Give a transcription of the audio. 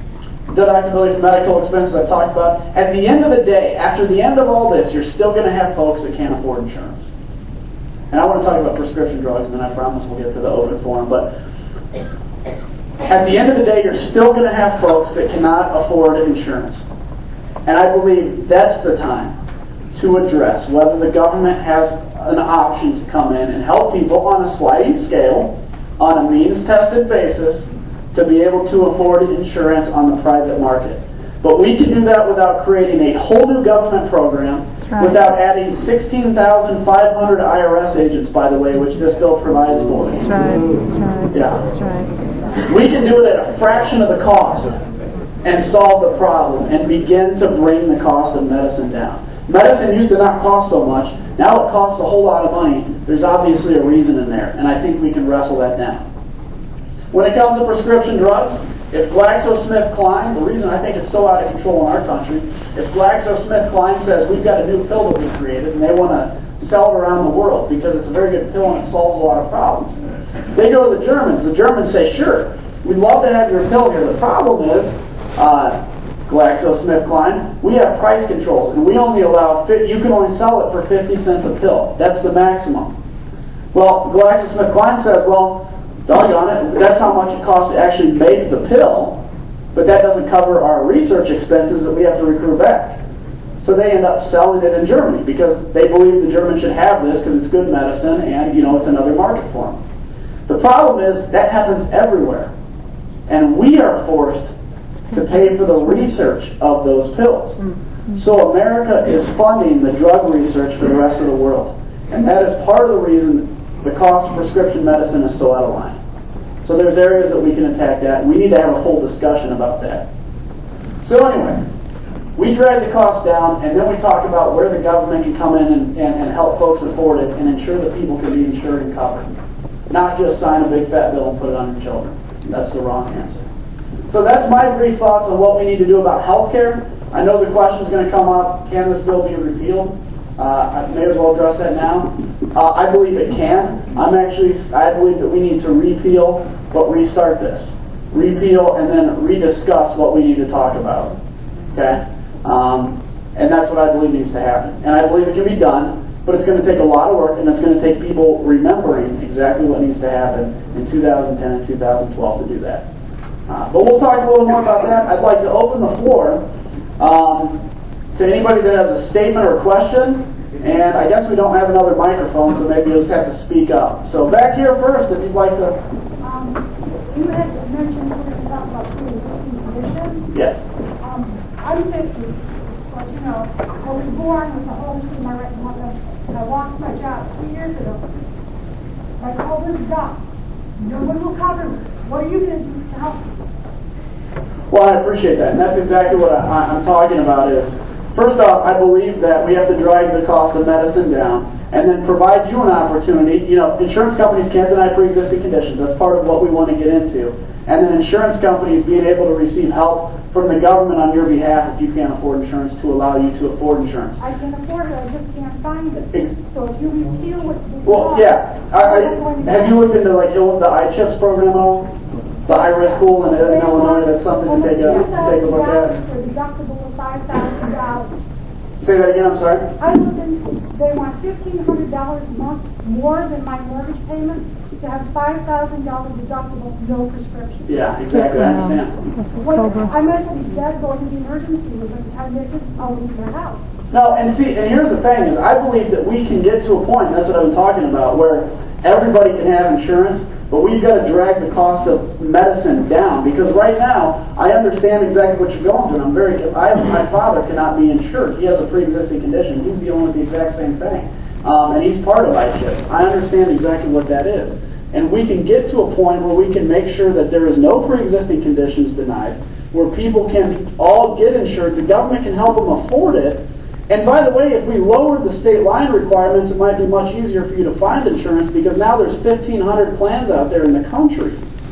deductibility for medical expenses I've talked about. At the end of the day, after the end of all this, you're still going to have folks that can't afford insurance. And I want to talk about prescription drugs, and then I promise we'll get to the open forum. But at the end of the day, you're still going to have folks that cannot afford insurance. And I believe that's the time to address whether the government has an option to come in and help people on a sliding scale, on a means tested basis, to be able to afford insurance on the private market. But we can do that without creating a whole new government program, right. without adding 16,500 IRS agents, by the way, which this bill provides for. That's right. That's right. Yeah. That's right. We can do it at a fraction of the cost and solve the problem and begin to bring the cost of medicine down. Medicine used to not cost so much. Now it costs a whole lot of money. There's obviously a reason in there, and I think we can wrestle that down. When it comes to prescription drugs, if GlaxoSmithKline, the reason I think it's so out of control in our country, if GlaxoSmithKline says we've got a new pill that we created and they want to sell it around the world because it's a very good pill and it solves a lot of problems, they go to the Germans. The Germans say, sure, we'd love to have your pill here. The problem is, uh, GlaxoSmithKline, we have price controls and we only allow, you can only sell it for 50 cents a pill. That's the maximum. Well, GlaxoSmithKline says, well, doggone it, that's how much it costs to actually make the pill, but that doesn't cover our research expenses that we have to recruit back. So they end up selling it in Germany because they believe the Germans should have this because it's good medicine and you know it's another market for them. The problem is that happens everywhere. And we are forced to pay for the research of those pills. Hmm. So America is funding the drug research for the rest of the world. And that is part of the reason the cost of prescription medicine is so out of line. So there's areas that we can attack that, and we need to have a full discussion about that. So anyway, we drag the cost down, and then we talk about where the government can come in and, and, and help folks afford it and ensure that people can be insured and covered. Not just sign a big fat bill and put it on your children. That's the wrong answer. So that's my brief thoughts on what we need to do about health care. I know the question's going to come up, can this bill be repealed? Uh, I may as well address that now. Uh, I believe it can. I'm actually, I believe that we need to repeal but restart this. Repeal and then rediscuss what we need to talk about. Okay? Um, and that's what I believe needs to happen. And I believe it can be done, but it's going to take a lot of work and it's going to take people remembering exactly what needs to happen in 2010 and 2012 to do that. Uh, but we'll talk a little more about that. I'd like to open the floor um, to anybody that has a statement or a question. And I guess we don't have another microphone, so maybe you'll just have to speak up. So back here first, if you'd like to. Um, you had mentioned something about pre-existing conditions. Yes. Um, I'm 50, just to let you know. I was born with a hole through my right lung, and I lost my job three years ago. My cold is done. No one will cover me. What are you going to do to help me? Well, I appreciate that, and that's exactly what I, I'm talking about. Is first off, I believe that we have to drive the cost of medicine down, and then provide you an opportunity. You know, insurance companies can't deny pre-existing conditions. That's part of what we want to get into. And then insurance companies being able to receive help from the government on your behalf if you can't afford insurance to allow you to afford insurance. I can afford it, I just can't find it. Ex- So if you repeal what you Well, yeah. I, I, have you looked into like the ICHIPs program at all? The high risk pool in, in uh, Illinois. That's something to take a take a look at. For deductible of five thousand dollars. Say that again. I'm sorry. I looked into, they want fifteen hundred dollars a month more than my mortgage payment to have five thousand dollar deductible, no prescription. Yeah, exactly. I understand. What. I might as well be dead going to the emergency room by the time they get oh, out into their house. No, and see, and here's the thing: is I believe that we can get to a point. That's what I've been talking about, where everybody can have insurance, but we've got to drag the cost of medicine down. Because right now, I understand exactly what you're going through. And I'm very. I, my father cannot be insured. He has a pre-existing condition. He's dealing with the exact same thing, um, and he's part of ICHIPs. I understand exactly what that is, and we can get to a point where we can make sure that there is no pre-existing conditions denied, where people can all get insured. The government can help them afford it. And by the way, if we lowered the state line requirements, it might be much easier for you to find insurance because now there's 1,500 plans out there in the country